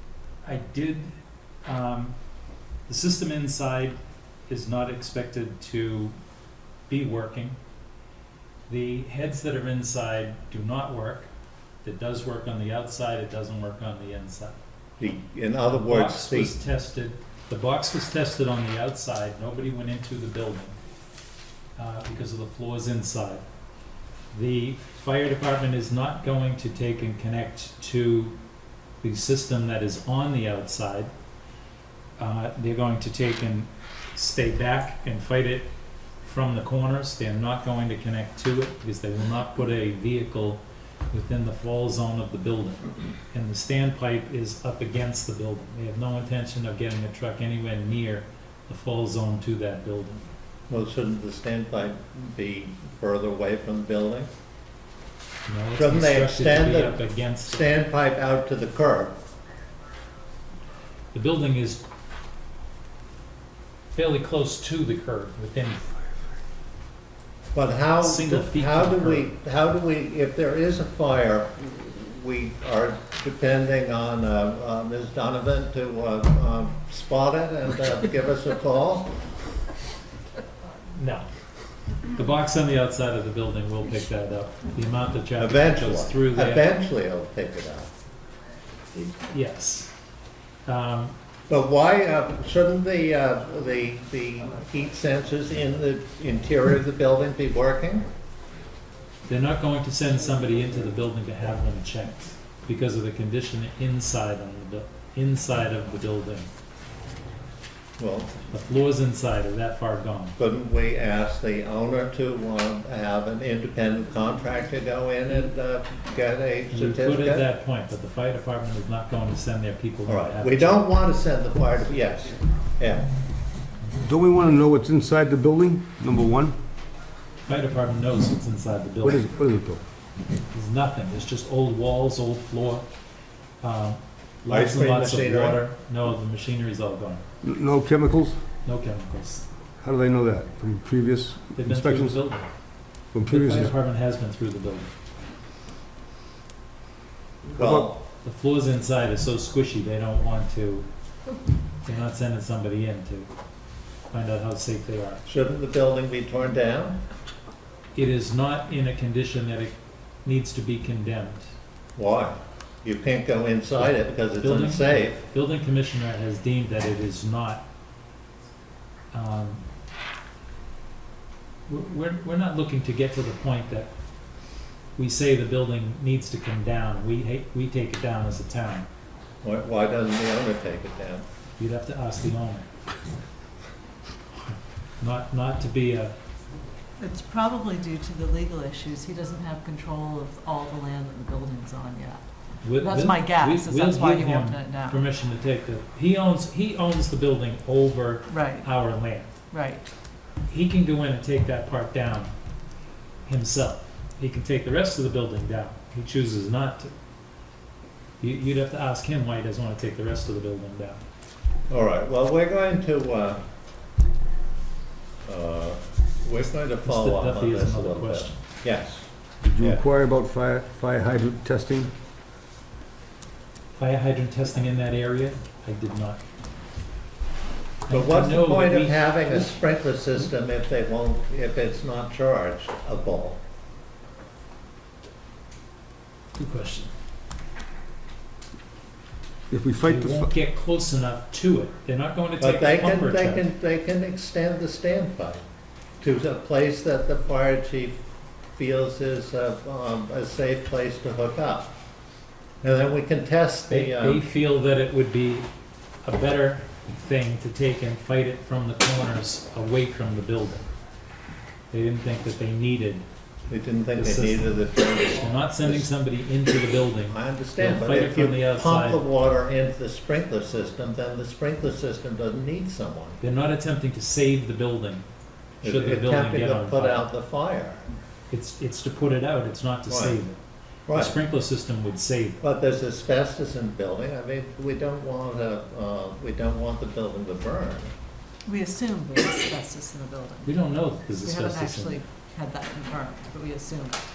I did, um, the system inside is not expected to be working. The heads that are inside do not work. It does work on the outside, it doesn't work on the inside. The- In other words, Box the, was tested, the box was tested on the outside, nobody went into the building, uh, because of the floors inside. The fire department is not going to take and connect to the system that is on the outside. Uh, they're going to take and stay back and fight it from the corners, they're not going to connect to it, because they will not put a vehicle within the fall zone of the building and the standpipe is up against the building. They have no intention of getting a truck anywhere near the fall zone to that building. well, shouldn't the standpipe be further away from the building? You know, it's Shouldn't they constructed to extend be it? up against, it. Standpipe out to the curb, the building is fairly close to the curb, within, but how, Single feet how to the do we, how do we, if there is a fire, we are depending on, uh, uh, Ms. Donovan to, uh, um, spot it and uh, give us a call? no. The box on the outside of the building will pick that up. The amount of traffic that Eventually, goes through there. eventually it'll pick it up. Yes. Um, But why, uh, shouldn't the, uh, the, the heat sensors in the interior of the building be working? They're not going to send somebody into the building to have them checked because of the condition inside on the, bu- inside of the building. Well, The floors inside are that far gone. couldn't we ask the owner to, uh, have an independent contractor go in and, uh, get a And You could at certificate? that point, but the fire department is not going to send their people. All to right, have we it checked. don't want to send the fire, to- yes, yeah, Don't we want to know what's inside the building, number one? Fire department knows what's inside the What is, building. what is it though? There's nothing. There's just old walls, old floor, um, Ice lots and cream lots of machinery? water. No, the machinery's all gone. N- No chemicals? No chemicals. How do they know that? From previous They've been through the inspections? building. From The previous, fire ins- department has been through the building. well, The floors inside are so squishy, they don't want to, they're not sending somebody in to find out how safe they are. shouldn't the building be torn down? It is not in a condition that it needs to be condemned. Why? You can't go inside it because it's Building? unsafe. Building commissioner has deemed that it is not, um, we're- we're, we're not looking to get to the point that we say the building needs to come down, we hate, we take it down as a town. Why, why doesn't the owner take it down? You'd have to ask the owner. Not, not to be a, It's probably due to the legal issues. He doesn't have control of all the land that the building's on yet. We'll- That's we'll- my guess, we- is that's why he we'll give wanted him it now. Permission to take the, he owns, he owns the building over Right, our land. right. He can go in and take that part down himself. He can take the rest of the building down. He chooses not to. You, you'd have to ask him why he doesn't want to take the rest of the building down. All right, well, we're going to, uh, uh, we're going to follow Mr. up on Duffy this has a another little bit. question. Yes, did you Yeah. inquire about fire, fire hydrant testing? Fire hydrant testing in that area, I did not. I- I but what's know the that point of we- having a sprinkler system if they won't, if it's not chargeable? Good question. If we fight They the, won't fi- get close enough to it. They're not going to But take they the can, pumper they truck. can, they can extend the standby to a place that the fire chief feels is a, um, a safe place to hook up. And then we can test They, the, they um, feel that it would be a better thing to take and fight it from the corners away from the building. They didn't think that they needed, we didn't think the they needed the transfer. they're not sending somebody into the building. I understand, but They'll fight if it you from the pump outside. the water into the sprinkler system, then the sprinkler system doesn't need someone. They're not attempting to save the building, It- should the it's building tempting get to on Put fire. out the fire. It's, it's to put it out, it's not to Right. save it. The Right, sprinkler system would save it. but there's asbestos in the building, I mean, we don't want to, uh, we don't want the building to burn. We assume there's asbestos in the building. We don't know that there's We haven't asbestos in actually it. had that confirmed, but we assume.